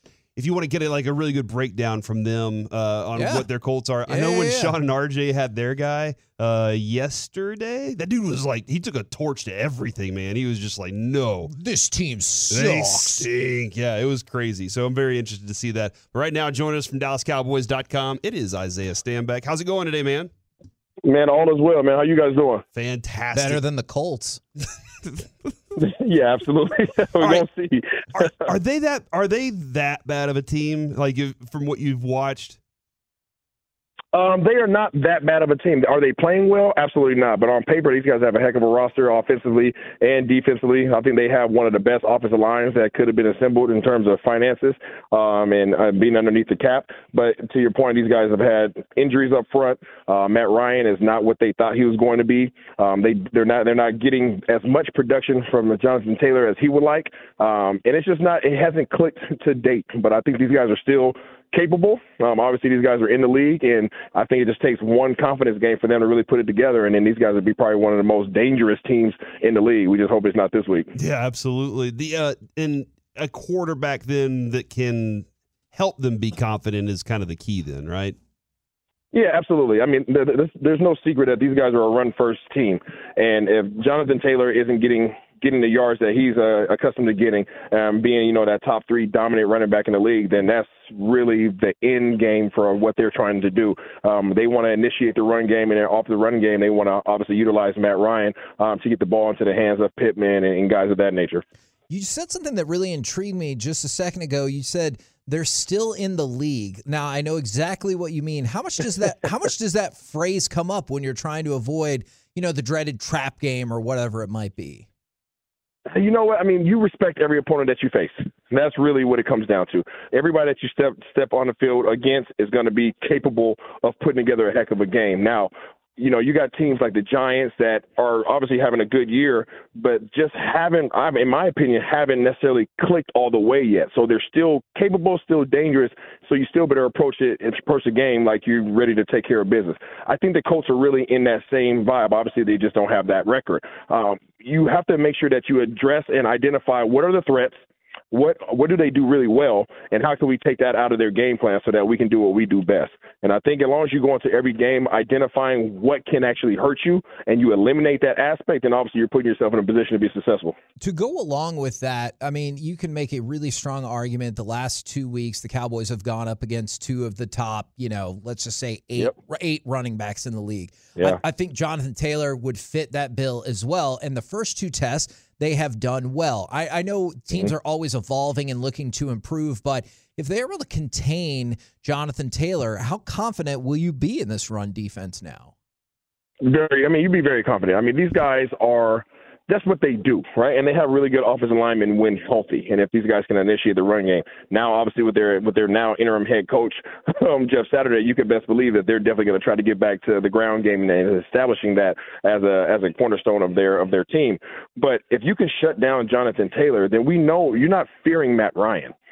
If you want to get a, like a really good breakdown from them uh, on Yeah. what their Colts are, I Yeah, know yeah, when yeah. Sean and RJ had their guy uh, yesterday, that dude was like he took a torch to everything, man. He was just like, no, This team They sucks. stink. Yeah, it was crazy. So I'm very interested to see that. But right now, joining us from DallasCowboys.com, it is Isaiah Stanback. How's it going today, man? Man, all is well, man. How you guys doing? Fantastic. Better than the Colts. yeah, absolutely. We're All right. gonna see. are, are they that? Are they that bad of a team? Like if, from what you've watched? Um, they are not that bad of a team. Are they playing well? Absolutely not. But on paper, these guys have a heck of a roster offensively and defensively. I think they have one of the best offensive lines that could have been assembled in terms of finances um, and uh, being underneath the cap. But to your point, these guys have had injuries up front. Uh, Matt Ryan is not what they thought he was going to be. Um, they they're not they're not getting as much production from Jonathan Taylor as he would like. Um, and it's just not it hasn't clicked to date. But I think these guys are still capable. Um, obviously, these guys are in the league, and I think it just takes one confidence game for them to really put it together. And then these guys would be probably one of the most dangerous teams in the league. We just hope it's not this week. Yeah, absolutely. The uh, and a quarterback then that can help them be confident is kind of the key. Then right? Yeah, absolutely. I mean, th- th- this- there's no secret that these guys are a run-first team, and if Jonathan Taylor isn't getting getting the yards that he's uh, accustomed to getting, um, being you know that top three dominant running back in the league, then that's really the end game for what they're trying to do. Um, they want to initiate the run game, and then off the run game, they want to obviously utilize Matt Ryan um, to get the ball into the hands of Pittman and, and guys of that nature. You said something that really intrigued me just a second ago. You said they're still in the league. Now I know exactly what you mean. How much does that how much does that phrase come up when you're trying to avoid, you know, the dreaded trap game or whatever it might be? you know what? I mean, you respect every opponent that you face. And that's really what it comes down to. Everybody that you step step on the field against is going to be capable of putting together a heck of a game. Now, you know, you got teams like the Giants that are obviously having a good year, but just haven't, I in my opinion, haven't necessarily clicked all the way yet. So they're still capable, still dangerous. So you still better approach it, approach the game like you're ready to take care of business. I think the Colts are really in that same vibe. Obviously, they just don't have that record. Um, you have to make sure that you address and identify what are the threats, what what do they do really well, and how can we take that out of their game plan so that we can do what we do best. And I think as long as you go into every game identifying what can actually hurt you and you eliminate that aspect, then obviously you're putting yourself in a position to be successful. To go along with that, I mean, you can make a really strong argument. The last two weeks, the Cowboys have gone up against two of the top, you know, let's just say eight Yep. eight running backs in the league. Yeah. I, I think Jonathan Taylor would fit that bill as well. And the first two tests, they have done well. I, I know teams Mm-hmm. are always evolving and looking to improve, but if they're able to contain Jonathan Taylor, how confident will you be in this run defense now? Very, I mean, you'd be very confident. I mean, these guys are. That's what they do, right? And they have really good offensive linemen when healthy. And if these guys can initiate the run game, now obviously with their with their now interim head coach um, Jeff Saturday, you can best believe that they're definitely going to try to get back to the ground game and establishing that as a as a cornerstone of their of their team. But if you can shut down Jonathan Taylor, then we know you're not fearing Matt Ryan.